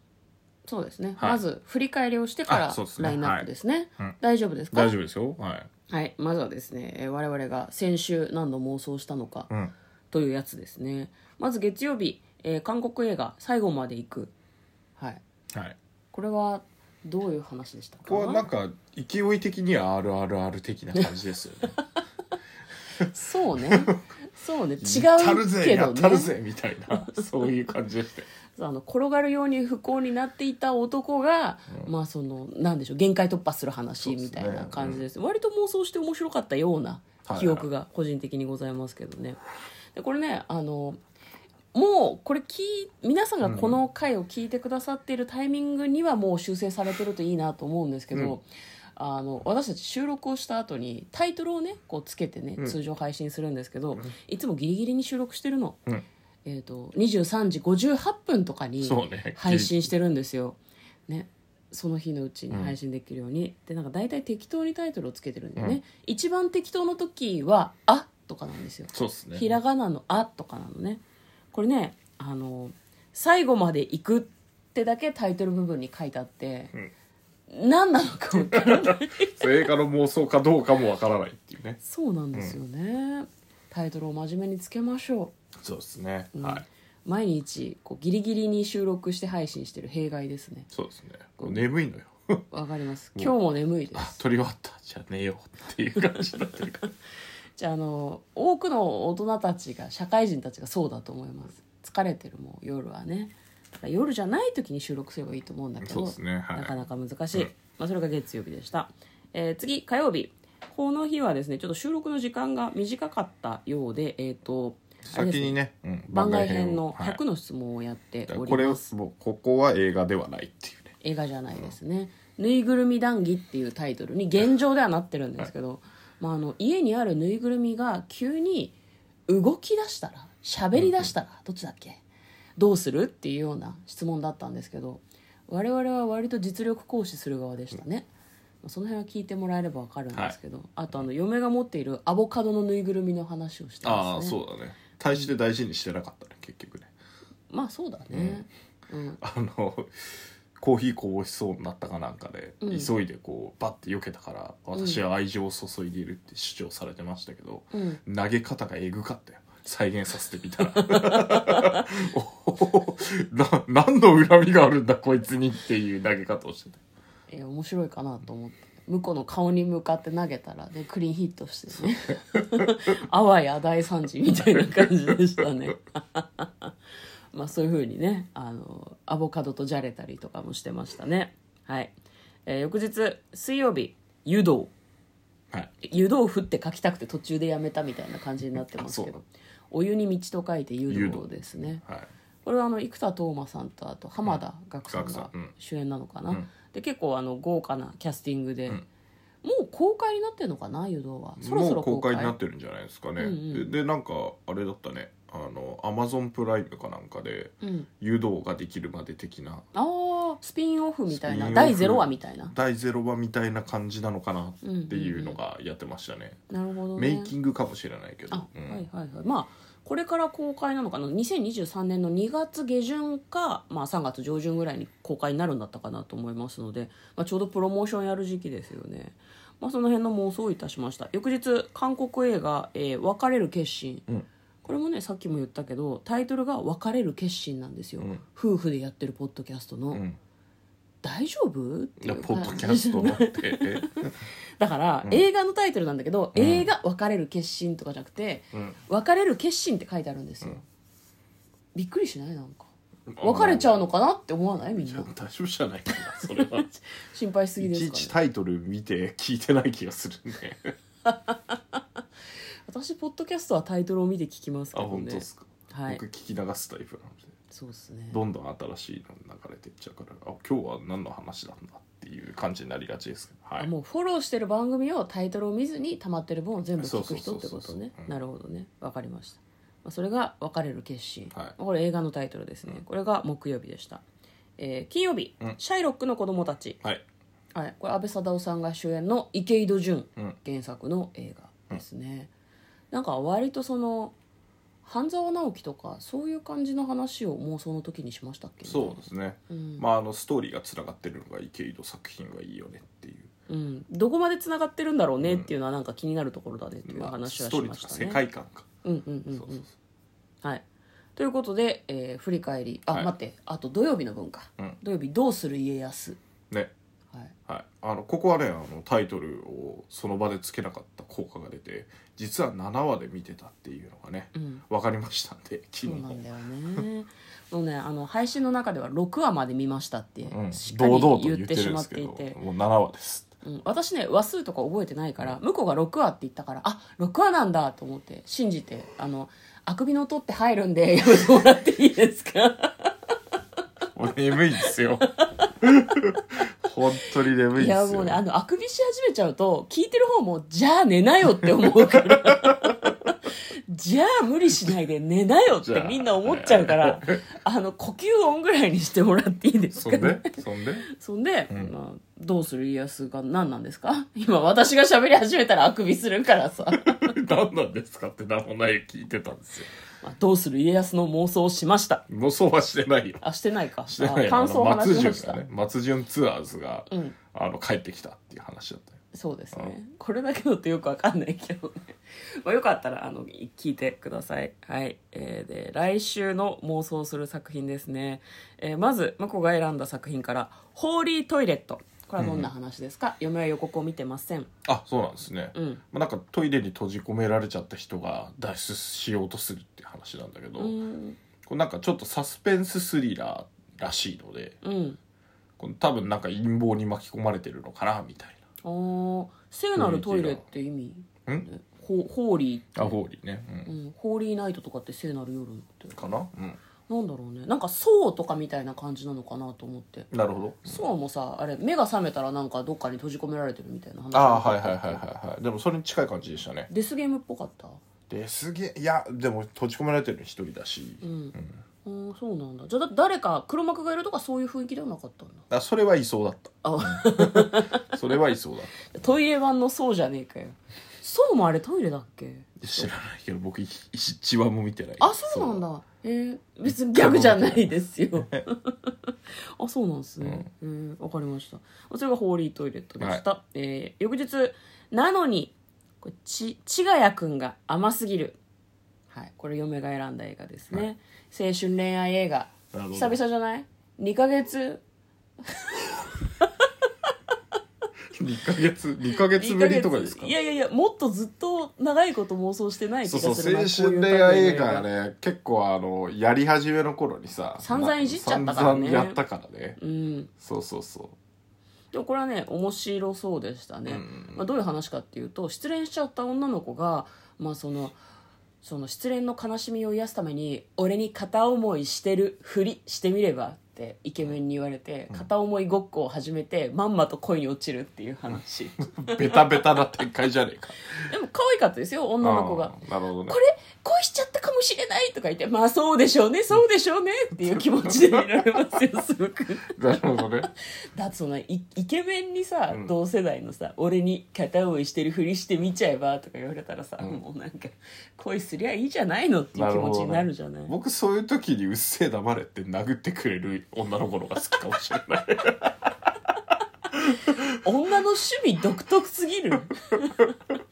そうですね。はいまず振り返りをしてからあそうですねラインナップですね。はいうん大丈夫ですか大丈夫ですよはいはい、まずはですね、えー我々が先週何度妄想したのか。うんというやつですねまず月曜日、えー韓国映画「最後まで行く」はいはいこれはどういう話でしたかここはなんか勢い的には RRR 的な感じですよねそうねそうね違たるうぜけやどったるねぜみたいな そういう感じでしたよそうあの転がるように不幸になっていた男が、まあそのなんでしょう限界突破する話みたいな感じです割と妄想して面白かったようなはい記憶が個人的にございますけどね、でこれねあのもうこれ聞い皆さんがこの回を聞いてくださっているタイミングにはもう修正されてるといいなと思うんですけど、うんあの私たち収録をした後にタイトルをねこうつけてね通常配信するんですけど、いつもギリギリに収録してるの、うんえー、と23時58分とかにそうね配信してるんですよ、ね、その日のうちに配信できるように、でなんか大体適当にタイトルをつけてるんだよね、一番適当の時は「あ」とかなんですよそうですねひらがなの「あ」とかなのねこれねあの最後まで行くってだけタイトル部分に書いてあって、何なのか分 からない映画の妄想かどうかもわからないっていうねそうなんですよね、タイトルを真面目につけましょそうですね、う、うんはい毎日こうギリギリに収録して配信してる弊害ですねそうですね眠い のよわかります今日も眠いであす撮り終わったじゃあ寝ようっていう感じになってるからじゃああの多くの大人たちが社会人たちがそうだと思います疲れてるもう夜はねだから夜じゃない時に収録すればいいと思うんだけそうど、ですねはいなかなか難しい、まあ、それが月曜日でした、えー次火曜日この日はですねちょっと収録の時間が短かったようでえっ、とあれです先にね、うん、番外編のはい100の質問をやってだかおらりこれまをす、もうここは映画ではないっていうね映画じゃないですね「ぬいぐるみ談義」っていうタイトルに現状ではなってるんですけど、まあ、あの家にあるぬいぐるみが急に動き出したら喋り出したらどっちだっけどうするっていうような質問だったんですけど我々は割と実力行使する側でしたね、まあその辺は聞いてもらえれば分かるんですけど、あとあの嫁が持っているアボカドのぬいぐるみの話をしてますねああそうだね大して大事にしてなかったね結局ね まあそうだね、うん、あのコーヒーこぼしそうになったかなんかで、うん急いでこうバッて避けたから私は愛情を注いでいるって主張されてましたけど、うん投げ方がえぐかったよ再現させてみたら おな何の恨みがあるんだこいつにっていう投げ方をしてたえー面白いかなと思って向こうの顔に向かって投げたらでクリーンヒットしてね あわや大惨事みたいな感じでしたね まあそういう風にねあのアボカドとじゃれたりとかもしてましたねはい、えー翌日水曜日湯道はい湯豆腐って書きたくて途中でやめたみたいな感じになってますけあそどお湯に道と書いて湯湯道道ですねはいこれはあの生田斗真さんとあと浜田岳さん岳さがんうん主演なのかな、うんで結構あの豪華なキャスティングで、うんもう公開になってるのかな湯道はそろそもろう公公開開になってるんじゃないですかね、うんうんででなんかあれだったねあのアマゾンプライムかなんかでうん、誘導ができるまで的なあースピンオフみたいスピンなオフ第0話みたいな第0話みたいな感じなのかなっていうのがやってましたね、なるほどねメイキングかもしれないけどあ、うんはいはいはいまあこれから公開なのかな2023年の2月下旬か、まあ、3月上旬ぐらいに公開になるんだったかなと思いますので、まあ、ちょうどプロモーションやる時期ですよね、まあ、その辺の妄想をいたしました翌日韓国映画「えー別れる決心」うんこれもねさっきも言ったけどタイトルが「別れる決心」なんですよ、うん夫婦でやってるポッドキャストの「うん大丈夫?」っていいやうポッドキャストのっ てだから、映画のタイトルなんだけど、ん映画「別れる決心」とかじゃなくて「うん別れる決心」って書いてあるんですよ、うんびっくりしないなんか別れちゃうのかなって思わないみんじゃあな大丈夫じゃないかなそ れは心配しすぎいでちすいかちねタイトル見て聞いてない気がする ね私ポッドキャストはタイトルを見て聞きますけあど本当ねですか、はい僕聞き流すタイプなのでそうですねどんどん新しいの流れてっちゃうからあ今日は何の話なんだっていう感じになりがちですけどはあいもうフォローしてる番組をタイトルを見ずに溜まってる分を全部聞そくうそ人うってそうそこうとねうんなるほどねわかりました、まあ、それが「別れる決心」はいこれ映画のタイトルですね、これが木曜日でした、えー金曜日、うんシャイロックの子供たち」はいはい、これ阿部サダヲさんが主演の池井戸潤うん原作の映画ですね、なんか割とその半沢直樹とかそういう感じの話を妄想の時にしましたっけ、そうですね、うんまああのストーリーがつながってるのが池井戸作品はいいよねっていううん、どこまでつながってるんだろうねっていうのはなんか気になるところだねっていうまあ話はスしトーリーまとしかた世ね、界観か、うんうんうんうんそうそうそうはいということで、えー振り返りあ、はい待ってあと土曜日の分か、うん土曜日「どうする家康ね」はい、はい、あのここはねあのタイトルをその場でつけなかった効果が出て実は7話で見てたっていうのがね、うん分かりましたんで昨日そうなんだよね もうねあの配信の中では6話まで見ましたってうんしっか堂り々と言言っっててしるんまでっすけてどいてもう7話ですうん、私ね話数とか覚えてないから向こうが6話って言ったからあ6話なんだと思って信じてあのあくびの音って入るんで やめてもらっていいですか俺眠いんで すよ本当に眠いんいですやよもうねあのあくびし始めちゃうと聞いてる方もじゃあ寝なよって思うから じゃあ無理しないで寝なよってみんな思っちゃうから あの呼吸音ぐらいにしてもらっていいですそかんでそんでそんで、んまあ、どうする家康が何なんですか今私が喋り始めたらあくびするからさ、何なんですかって何もない聞いてたんですよまあ、どうする家康の妄想をしました妄想はしてないよあしてないかしてないあよ感想をあの話 松しま潤した、がね松潤ツアーズが、うんあの帰ってきたっていう話だったよそうですねこれだけだとよくわかんないけどね まあよかったらあの聞いてくださいはい、えーで来週の妄想する作品ですね、えーまず向こうが選んだ作品から「ホーリートイレット」これはどんな話ですか、嫁は予告を見てませんあそうなんですね、うんまあ、なんかトイレに閉じ込められちゃった人が脱出しようとするっていう話なんだけど、うこんうなんかちょっとサスペンススリラーらしいのでうんこう多分なんか陰謀に巻き込まれてるのかなみたいあー聖なるトイレって意味なうんホホーリーってあホーリーね、ううんん、ホーリーナイトとかって聖なる夜ってかな、うなんだろうねなんか層とかみたいな感じなのかなと思ってん、なるほど層もさあれ目が覚めたらなんかどっかに閉じ込められてるみたいな話ああはいはいはいはいはいでもそれに近い感じでしたねデスゲームっぽかったですげえいやでも閉じ込められてるの一人だし、うん、うん、そうなんだじゃあだって誰か黒幕がいるとかそういう雰囲気ではなかったんだあそれはいそうだっあたそれはいそうだっトイレ版の層じゃねえかよ層もあれトイレだっけた知らないけど僕一話も見てないあそうなんだえー別にギャグじゃないですよ あそうなんですねえーわ、かりましたそれがホーリートイレットでした、えー翌日なのにこれちちがやくんが甘すぎるはいこれ嫁が選んだ映画ですね、青春恋愛映画なるほど久々じゃない2ヶ月2ヶ月二ヶ月ぶりとかですかいやいやいやもっとずっと長いこと妄想してない気そうがそうするな青春こういうタ恋イ愛プの映画はね結構あのやり始めの頃にさ散々いじっちゃったからね散々やったからねうんそうそうそうでもこれはね面白そうでしたね、うんうんまあ、どういう話かっていうと失恋しちゃった女の子が、まあ、そのその失恋の悲しみを癒すために「俺に片思いしてるふりしてみれば」ってイケメンに言われて片思いごっこを始めてまんまと恋に落ちるっていう話ベタベタな展開じゃねえか でも可愛かったですよ女の子があーなるほど「ねこれ恋しちゃったかもしれない」とか言って「まあそうでしょうねそうでしょうね」っていう気持ちでいられますよすごく。なるほどねだってそのイイケメンにさ、うん同世代のさ俺に片思いしてるふりして見ちゃえばとか言われたらさ、もうなんか恋すりゃいいじゃないのっていう気持ちになるじゃない僕そういう時に「うっせえ黙れ」って殴ってくれる女の子の方が好きかもしれ ない女の趣味独特すぎる